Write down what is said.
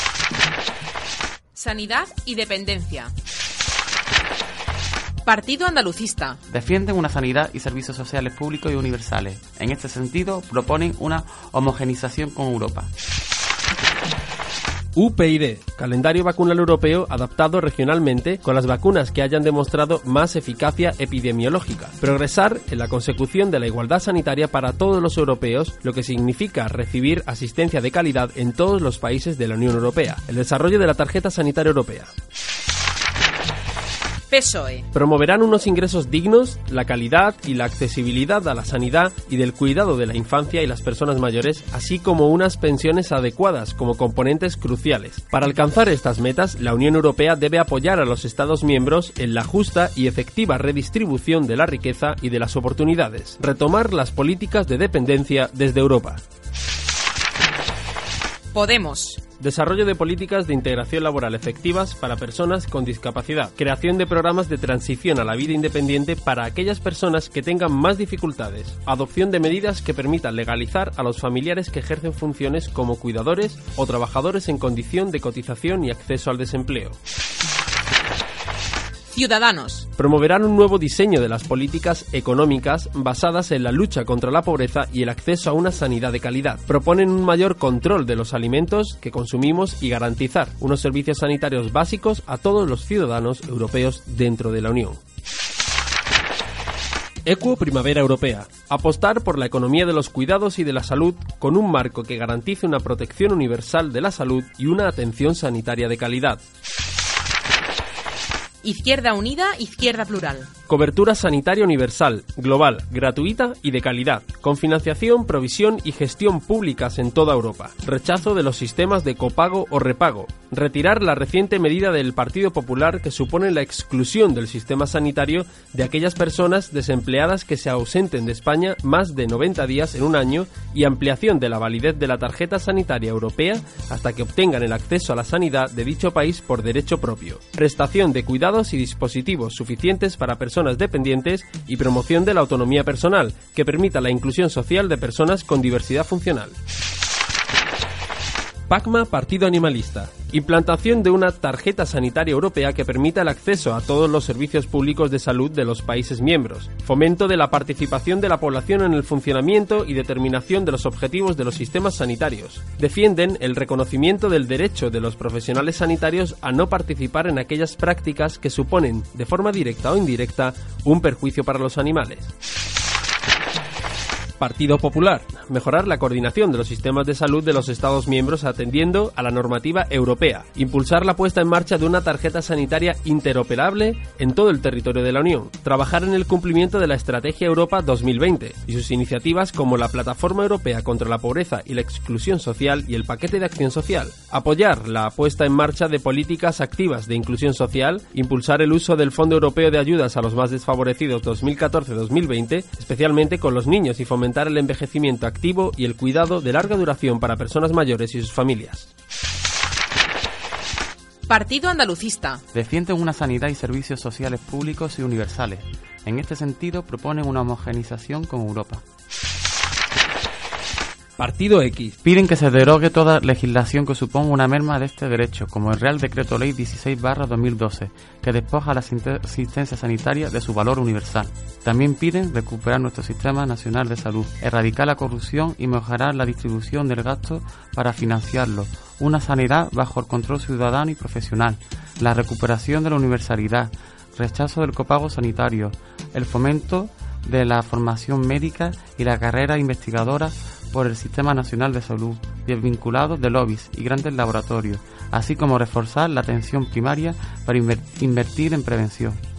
Sanidad y dependencia. Partido Andalucista. Defienden una sanidad y servicios sociales públicos y universales. En este sentido, proponen una homogenización con Europa. UPyD, calendario vacunal europeo adaptado regionalmente con las vacunas que hayan demostrado más eficacia epidemiológica. Progresar en la consecución de la igualdad sanitaria para todos los europeos, lo que significa recibir asistencia de calidad en todos los países de la Unión Europea. El desarrollo de la tarjeta sanitaria europea. PSOE. Promoverán unos ingresos dignos, la calidad y la accesibilidad a la sanidad y del cuidado de la infancia y las personas mayores, así como unas pensiones adecuadas como componentes cruciales. Para alcanzar estas metas, la Unión Europea debe apoyar a los Estados miembros en la justa y efectiva redistribución de la riqueza y de las oportunidades. Retomar las políticas de dependencia desde Europa. Podemos. Desarrollo de políticas de integración laboral efectivas para personas con discapacidad. Creación de programas de transición a la vida independiente para aquellas personas que tengan más dificultades. Adopción de medidas que permitan legalizar a los familiares que ejercen funciones como cuidadores o trabajadores en condición de cotización y acceso al desempleo. Ciudadanos. Promoverán un nuevo diseño de las políticas económicas basadas en la lucha contra la pobreza y el acceso a una sanidad de calidad. Proponen un mayor control de los alimentos que consumimos y garantizar unos servicios sanitarios básicos a todos los ciudadanos europeos dentro de la Unión. Equo Primavera Europea. Apostar por la economía de los cuidados y de la salud con un marco que garantice una protección universal de la salud y una atención sanitaria de calidad. Izquierda Unida, Izquierda Plural. Cobertura sanitaria universal, global, gratuita y de calidad, con financiación, provisión y gestión públicas en toda Europa. Rechazo de los sistemas de copago o repago. Retirar la reciente medida del Partido Popular que supone la exclusión del sistema sanitario de aquellas personas desempleadas que se ausenten de España más de 90 días en un año y ampliación de la validez de la tarjeta sanitaria europea hasta que obtengan el acceso a la sanidad de dicho país por derecho propio. Prestación de cuidados y dispositivos suficientes para personas dependientes y promoción de la autonomía personal, que permita la inclusión social de personas con diversidad funcional. PACMA Partido Animalista. Implantación de una tarjeta sanitaria europea que permita el acceso a todos los servicios públicos de salud de los países miembros. Fomento de la participación de la población en el funcionamiento y determinación de los objetivos de los sistemas sanitarios. Defienden el reconocimiento del derecho de los profesionales sanitarios a no participar en aquellas prácticas que suponen, de forma directa o indirecta, un perjuicio para los animales. Partido Popular. Mejorar la coordinación de los sistemas de salud de los Estados miembros atendiendo a la normativa europea. Impulsar la puesta en marcha de una tarjeta sanitaria interoperable en todo el territorio de la Unión. Trabajar en el cumplimiento de la Estrategia Europa 2020 y sus iniciativas como la Plataforma Europea contra la Pobreza y la Exclusión Social y el Paquete de Acción Social. Apoyar la puesta en marcha de políticas activas de inclusión social. Impulsar el uso del Fondo Europeo de Ayudas a los Más Desfavorecidos 2014-2020, especialmente con los niños y fomentar el envejecimiento activo y el cuidado de larga duración para personas mayores y sus familias. Partido Andalucista. Defienden una sanidad y servicios sociales públicos y universales. En este sentido, proponen una homogenización con Europa. Partido X. Piden que se derogue toda legislación que suponga una merma de este derecho, como el Real Decreto Ley 16-2012, que despoja la asistencia sanitaria de su valor universal. También piden recuperar nuestro sistema nacional de salud, erradicar la corrupción y mejorar la distribución del gasto para financiarlo, una sanidad bajo el control ciudadano y profesional, la recuperación de la universalidad, rechazo del copago sanitario, el fomento de la formación médica y la carrera investigadora por el Sistema Nacional de Salud, desvinculados de lobbies y grandes laboratorios, así como reforzar la atención primaria para invertir en prevención.